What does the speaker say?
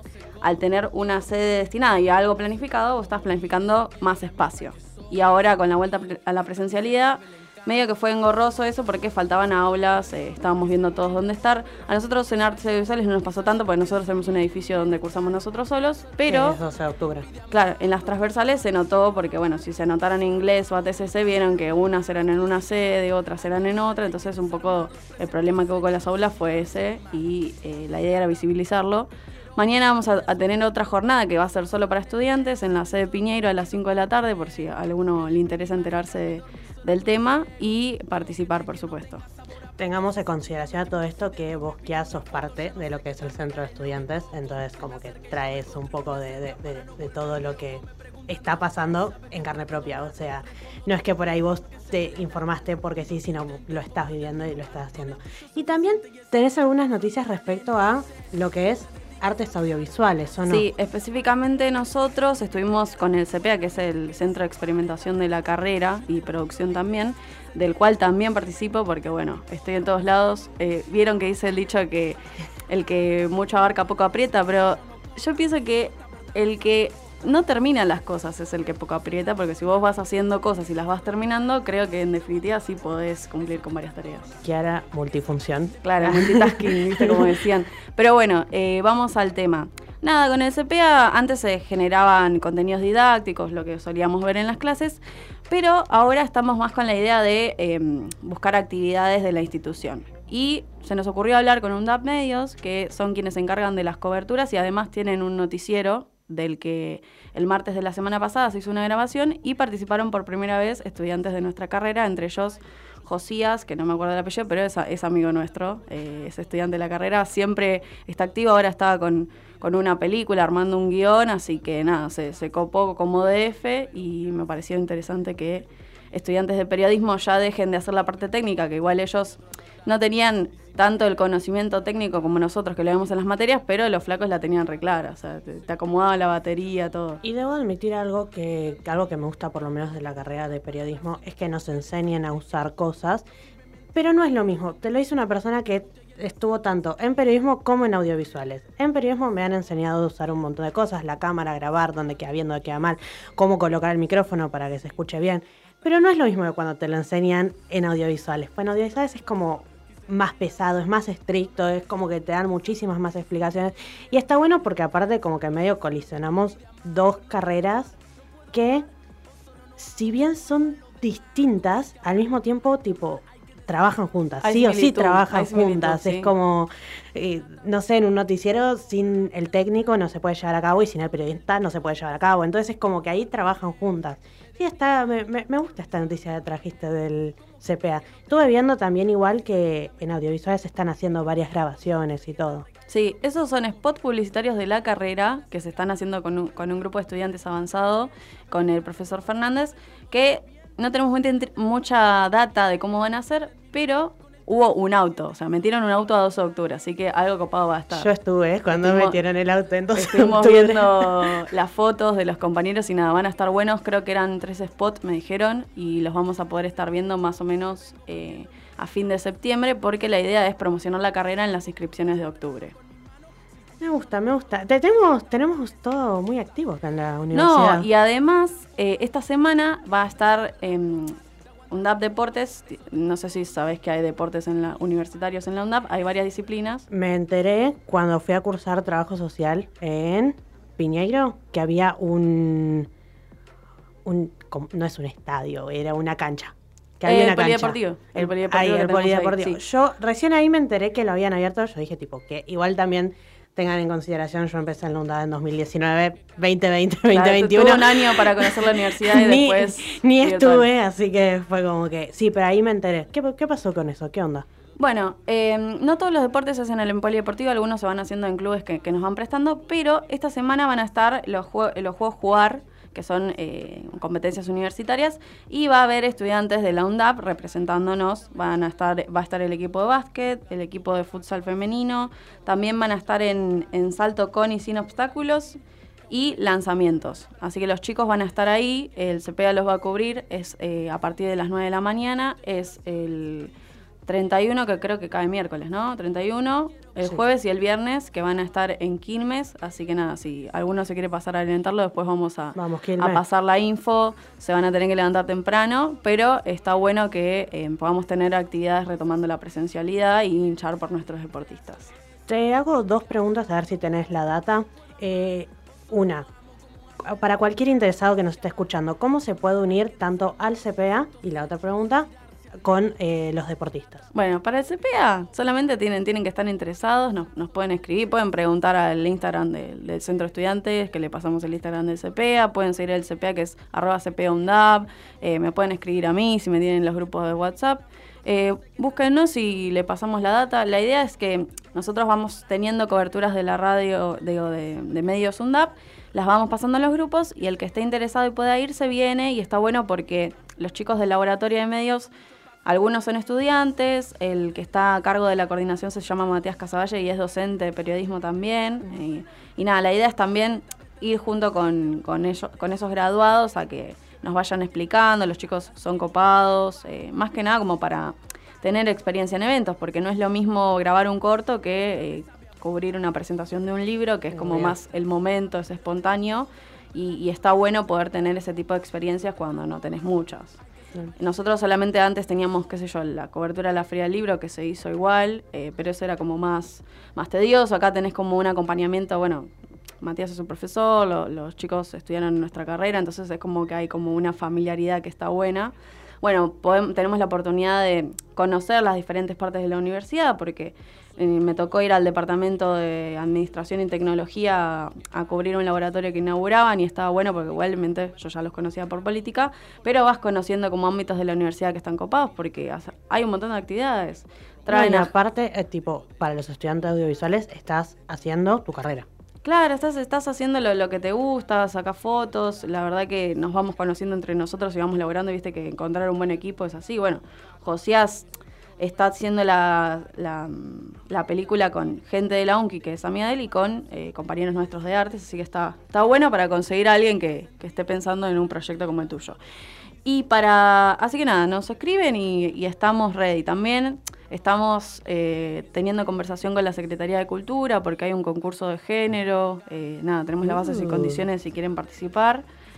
al tener una sede destinada y algo planificado, vos estás planificando más espacio. Y ahora con la vuelta a la presencialidad, medio que fue engorroso eso porque faltaban aulas, eh, estábamos viendo todos dónde estar. A nosotros en artes audiovisuales no nos pasó tanto porque nosotros tenemos un edificio donde cursamos nosotros solos, pero... Es 12 de octubre. Claro, en las transversales se notó porque, bueno, si se anotaron en inglés o ATCC, vieron que unas eran en una sede, otras eran en otra, entonces un poco el problema que hubo con las aulas fue ese y eh, la idea era visibilizarlo. Mañana vamos a, a tener otra jornada que va a ser solo para estudiantes en la sede Piñeiro a las 5 de la tarde, por si a alguno le interesa enterarse de- del tema y participar, por supuesto. Tengamos en consideración todo esto que vos ya sos parte de lo que es el centro de estudiantes, entonces como que traes un poco de- de todo lo que está pasando en carne propia, o sea, no es que por ahí vos te informaste porque sí, sino lo estás viviendo y lo estás haciendo. Y también tenés algunas noticias respecto a lo que es artes audiovisuales, ¿o no? Sí, específicamente nosotros estuvimos con el CPA, que es el Centro de Experimentación de la Carrera y Producción también, del cual también participo porque, bueno, estoy en todos lados. Eh, Vieron que dice el dicho que el que mucho abarca poco aprieta, pero yo pienso que el que no termina las cosas es el que poco aprieta, porque si vos vas haciendo cosas y las vas terminando, creo que en definitiva sí podés cumplir con varias tareas. Kiara, multifunción. Claro, multitasking, ¿viste? como decían. Pero bueno, eh, vamos al tema. Nada, con el CPA antes se generaban contenidos didácticos, lo que solíamos ver en las clases, pero ahora estamos más con la idea de eh, buscar actividades de la institución. Y se nos ocurrió hablar con un DAP Medios, que son quienes se encargan de las coberturas y además tienen un noticiero del que el martes de la semana pasada se hizo una grabación y participaron por primera vez estudiantes de nuestra carrera, entre ellos Josías, que no me acuerdo del apellido, pero es, es amigo nuestro, eh, es estudiante de la carrera, siempre está activo, ahora estaba con, con una película, armando un guion, así que nada, se, se copó como DF y me pareció interesante que estudiantes de periodismo ya dejen de hacer la parte técnica, que igual ellos no tenían tanto el conocimiento técnico como nosotros que lo vemos en las materias, pero los flacos la tenían re clara, o sea, te, acomodaba la batería, todo. Y debo admitir algo que, que algo que me gusta por lo menos de la carrera de periodismo es que nos enseñen a usar cosas, pero no es lo mismo. Te lo dice una persona que estuvo tanto en periodismo como en audiovisuales. En periodismo me han enseñado a usar un montón de cosas, la cámara, grabar, dónde queda bien, dónde queda mal, cómo colocar el micrófono para que se escuche bien. Pero no es lo mismo que cuando te lo enseñan en audiovisuales. Pues en audiovisuales es como más pesado, es más estricto, es como que te dan muchísimas más explicaciones. Y está bueno porque aparte como que medio colisionamos dos carreras que, si bien son distintas, al mismo tiempo tipo trabajan juntas, Hay sí o sí trabajan juntas. sí. Es como, eh, no sé, en un noticiero sin el técnico no se puede llevar a cabo y sin el periodista no se puede llevar a cabo. Entonces es como que ahí trabajan juntas. Sí, está, me, me- gusta esta noticia que trajiste del CPA. Estuve viendo también igual que en audiovisuales se están haciendo varias grabaciones y todo. Sí, esos son spots publicitarios de la carrera que se están haciendo con un, con un grupo de estudiantes avanzado, con el profesor Fernández, que no tenemos mucha, data de cómo van a ser, pero hubo un auto, o sea, metieron un auto a 12 de octubre, así que algo copado va a estar. Yo estuve ¿eh? cuando Estuvimos- metieron el auto, entonces Estuvimos viendo las fotos de los compañeros y nada, van a estar buenos. Creo que eran tres spots, me dijeron, y los vamos a poder estar viendo más o menos eh, a fin de septiembre, porque la idea es promocionar la carrera en las inscripciones de octubre. Me gusta, me gusta. Te- tenemos, tenemos todo muy activo acá en la universidad. No, y además, eh, esta semana va a estar en UNDAP Deportes. No sé si sabés que hay deportes en la, universitarios en la UNDAP, hay varias disciplinas. Me enteré cuando fui a cursar trabajo social en Piñeiro que había un, un no es un estadio, era una cancha. Que había Eh, una el polideportivo, el polideportivo ahí, que el tenemos ahí, polideportivo. sí. Yo recién ahí me enteré que lo habían abierto. Yo dije tipo que igual también tengan en consideración, yo empecé en la UNDAD en 2019, 2020, Claro, 2021. tuve un año para conocer la universidad y ni, después... ni estuve, así que fue como que sí, pero ahí me enteré. ¿Qué, qué pasó con eso? ¿Qué onda? Bueno, eh, no todos los deportes se hacen en el polideportivo, algunos se van haciendo en clubes que, que nos van prestando, pero esta semana van a estar los, jue- los Juegos Jugar, que son eh, competencias universitarias, y va a haber estudiantes de la UNDAP representándonos. Van a estar, va a estar el equipo de básquet, el equipo de futsal femenino, también van a estar en, salto con y sin obstáculos y lanzamientos. Así que los chicos van a estar ahí, el CPA los va a cubrir, es eh, a partir de las 9 de la mañana, es el 31 que creo que cae miércoles, ¿no? 31, el Sí. jueves y el viernes que van a estar en Quilmes, así que nada, si alguno se quiere pasar a alimentarlo, después vamos a, Vamos, a Quilmes. pasar la info, se van a tener que levantar temprano, pero está bueno que eh, podamos tener actividades retomando la presencialidad y hinchar por nuestros deportistas. Te hago dos preguntas a ver si tenés la data. Eh, una, para cualquier interesado que nos esté escuchando, ¿cómo se puede unir tanto al CPA y la otra pregunta con eh, los deportistas? Bueno, para el CPA solamente tienen, tienen que estar interesados, nos, nos pueden escribir, pueden preguntar al Instagram del, del Centro de Estudiantes, que le pasamos el Instagram del CPA, pueden seguir el CPA que es arroba CPA UNDAP, eh, me pueden escribir a mí si me tienen los grupos de WhatsApp. Eh, búsquennos y le pasamos la data. La idea es que nosotros vamos teniendo coberturas de la radio, digo, de, de medios UNDAP, las vamos pasando a los grupos y el que esté interesado y pueda ir se viene y está bueno porque los chicos del laboratorio de medios algunos son estudiantes, el que está a cargo de la coordinación se llama Matías Casavalle y es docente de periodismo también. Y, y nada, la idea es también ir junto con, con, ellos, con esos graduados a que nos vayan explicando, los chicos son copados, eh, más que nada como para tener experiencia en eventos, porque no es lo mismo grabar un corto que eh, cubrir una presentación de un libro, que es como más el momento, es espontáneo, y, y está bueno poder tener ese tipo de experiencias cuando no tenés muchas. Nosotros solamente antes teníamos, qué sé yo, la cobertura de la Feria del Libro, que se hizo igual, eh, pero eso era como más, más tedioso. Acá tenés como un acompañamiento, bueno, Matías es su profesor, lo- los chicos estudiaron nuestra carrera, entonces es como que hay como una familiaridad que está buena. Bueno, podem- tenemos la oportunidad de conocer las diferentes partes de la universidad, porque me tocó ir al departamento de Administración y Tecnología a, a cubrir un laboratorio que inauguraban y estaba bueno porque igualmente yo ya los conocía por política, pero vas conociendo como ámbitos de la universidad que están copados porque hay un montón de actividades. Traen No, aparte, eh, tipo, para los estudiantes audiovisuales estás haciendo tu carrera. Claro, estás, estás haciendo lo, lo que te gusta, sacas fotos, la verdad que nos vamos conociendo entre nosotros y vamos logrando, viste que encontrar un buen equipo es así. Bueno, Josías está haciendo la, la, la película con gente de la UNCI, que es amiga de él, y con eh, compañeros nuestros de artes, así que está, está bueno para conseguir a alguien que, que esté pensando en un proyecto como el tuyo. Y para. Así que nada, nos escriben y, y estamos ready. También estamos eh, teniendo conversación con la Secretaría de Cultura porque hay un concurso de género. eh, nada, tenemos las bases y Uh. condiciones si quieren participar.